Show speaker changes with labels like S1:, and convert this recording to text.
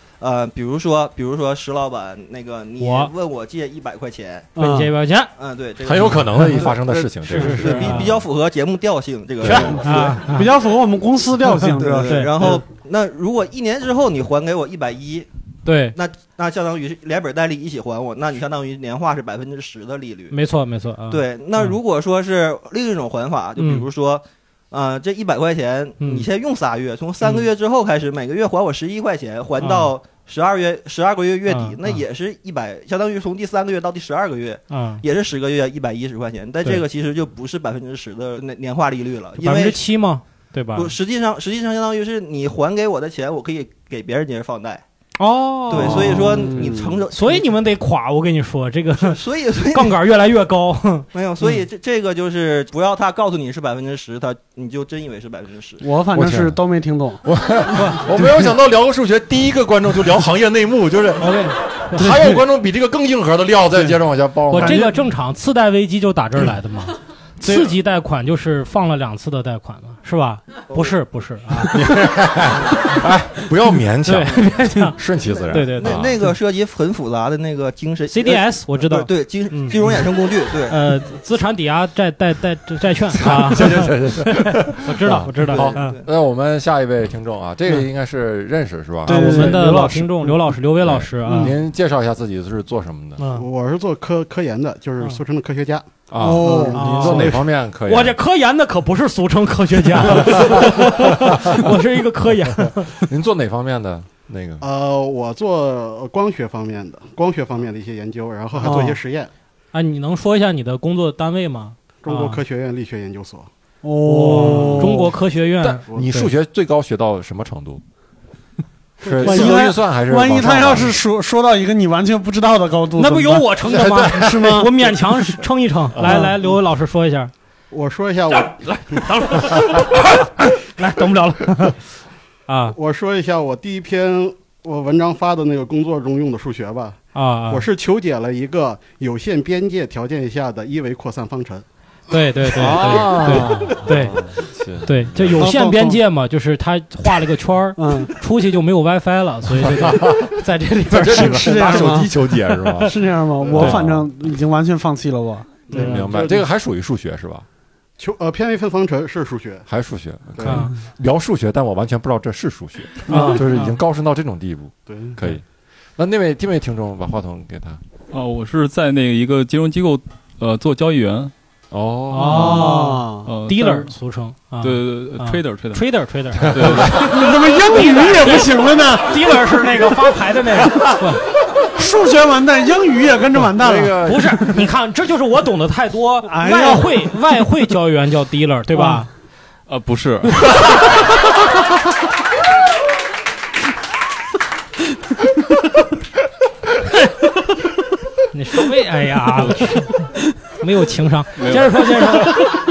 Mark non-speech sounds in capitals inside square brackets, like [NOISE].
S1: 呃，比如说比如说石老板那个，你
S2: 我
S1: 问我借一百块钱，
S2: 问这
S3: 嗯
S2: 一百块钱
S1: 嗯，对，这个
S4: 很有可能的一
S1: 对
S4: 发生的事情，这
S2: 是
S4: 个
S2: 是
S1: 对
S2: 是
S1: 比
S2: 啊
S1: 比较符合节目调性，这个
S4: 对
S1: 是
S2: 啊，啊
S3: 比较符合我们公司调性，
S1: 对
S3: 主要
S1: 对
S3: 是
S1: 对。然
S2: 嗯
S1: 后那如果一年之后你还给我一百一，
S2: 对，
S1: 那那相当于是连本带利一起还我，那你相当于年化是百分之十的利率。
S2: 没错没错啊，
S1: 对，那如果说是另一种还法，就比如说。呃，这一百块钱
S2: 嗯
S1: 你先用仨月，从三个月之后开始，每个月还我十一块钱，还到十二月十二个月月
S2: 啊
S1: 底，那
S2: 啊
S1: 也是一百，相当于从第三个月到第十二个月，
S2: 啊，
S1: 也是十个月一百一十块钱，但
S2: 对
S1: 这个其实就不是百分之十的年年化利率了，因
S2: 百分之
S1: 为
S2: 七嘛，对吧？
S1: 不实际上实际上相当于是你还给我的钱，我可以给别人家放贷，
S2: 哦，
S1: 对，所以说
S4: 嗯
S1: 你成长，
S2: 所以你们得垮，我跟你说，这个
S1: 所以所以
S2: 杠杆越来越高，
S1: 没有，所
S2: 嗯
S1: 以这这个就是不要他告诉你是百分之十，他你就真以为是百分之十。
S3: 我反
S4: 我
S3: 正
S4: 天
S3: 是都没听懂，
S4: [LAUGHS] 我没有想到聊个数学，第一个观众就聊行业内幕，就是
S2: OK，
S4: 还有观众比这个更硬核的料，再接着往下
S1: 哦
S4: 报。
S2: 我这个正常，次贷危机就打这儿来
S1: [LAUGHS]
S2: 的嘛。次级贷款就是放了两次的贷款嘛，是吧？
S1: 哦
S2: 不是，不是啊，
S1: [LAUGHS]
S4: 哎不要勉强
S2: 对，别讲
S4: 顺其自然。
S2: 对对啊对
S1: 那那个涉及很复杂的那个精神
S2: CDS 我知
S1: 呃
S2: 道，
S1: 对金
S2: 嗯
S1: 金融衍生工
S2: [LAUGHS]
S1: 具，对，
S2: 呃，资产抵押债贷贷
S1: [LAUGHS]
S2: 债券 [LAUGHS] 啊，
S4: 行行行行 [LAUGHS] 行，
S2: [LAUGHS] 我知
S1: 啊
S2: 道，我知道。
S4: 好
S2: 嗯
S4: 啊那我们下一位听众啊，这个应该是认识是吧？
S3: 对
S2: 啊，我们
S3: 刘
S2: 的
S3: 老
S2: 老
S3: 师
S2: 听众刘老师、刘威老师啊，
S4: 您介绍一下自己是做什么的
S2: 嗯，
S5: 我是做科科研的，就是
S2: 嗯
S5: 俗称的科学家。
S4: 啊？
S3: 哦
S4: 您做哪方面可以？
S2: 我这科研的可不是俗称科学 [LAUGHS] 家， [LAUGHS] 我是一个科研。
S4: [LAUGHS] 您做哪方面的那个？
S5: 呃，我做光学方面的，光学方面的一些研究，然后还做一些
S2: 哦
S5: 实验。
S2: 啊，你能说一下你的工作单位吗？
S5: 中国
S2: 啊
S5: 科学院力学研究所，
S2: 哦中国科学院
S4: 但你数学最高学到什么程度？是
S3: 万一
S4: 四则
S3: 他
S4: 运算还是
S3: 万一
S4: 往上
S3: 他要
S4: 往
S3: 是说说到一个你完全不知道的高度，
S2: 那不
S3: 怎
S2: 有
S3: 么办
S2: 我撑的吗？ [LAUGHS]
S4: [LAUGHS]
S3: [LAUGHS] 是吗？
S2: 我勉强撑一撑。来来，刘老师说一下，
S5: 我说一下我，
S2: [LAUGHS] 来，等不了了
S5: [LAUGHS]
S2: 啊
S5: 我说一下我第一篇我文章发的那个工作中用的数学吧。
S2: 啊！啊
S5: 我是求解了一个有限边界条件下的一维扩散方程。
S2: 对对对
S5: 哦
S4: 啊
S2: 对对
S3: 哦
S4: 是
S2: 对对，就有限边界嘛，就是他画了个圈儿，
S3: 嗯，
S2: 出去就没有 WiFi 了，所以这
S3: [LAUGHS]
S2: 个在这里边儿
S3: 是是这样
S4: 拿手
S3: 吗
S4: 机求解是吧？
S3: [LAUGHS]
S4: 嗯
S3: 是这样吗？我反正已经完全放弃了我。
S2: 嗯对
S4: 明白，这个还属于数学是吧？
S5: 求呃偏微分方程是数学，
S4: 还是数学，可
S5: 对
S4: 以
S2: 啊
S4: 聊数学，但我完全不知道这是数学，
S2: 啊，
S4: 就是已经高深到这种地步，
S5: 对，
S4: 可以。那那位这位听众把话筒给他。
S6: 啊，我是在那个一个金融机构呃做交易员，
S4: 哦，
S2: 哦
S6: 呃
S2: ，dealer 俗称啊，
S6: 但是对对
S2: 啊
S6: 对，trader trader，
S2: ，trader trader
S6: 对对对
S3: [LAUGHS]
S2: [LAUGHS]
S3: 你怎么英语也不行了呢？
S2: dealer 是那个发牌的那个，
S3: 数学完蛋，英语也跟着完蛋
S4: 那
S3: 了。
S4: 个
S2: 不是，你看，这就是我懂得太多。
S3: 哎呀
S2: 外汇
S3: [LAUGHS]
S2: 外汇交易员叫 dealer，对
S3: 嗯
S2: 吧？
S4: 呃
S6: 啊不
S2: [LAUGHS]
S6: 是，
S2: 你稍
S4: [LAUGHS]
S2: 微，哎呀，我去没有情商。接着说，接着
S4: [LAUGHS]
S2: 说。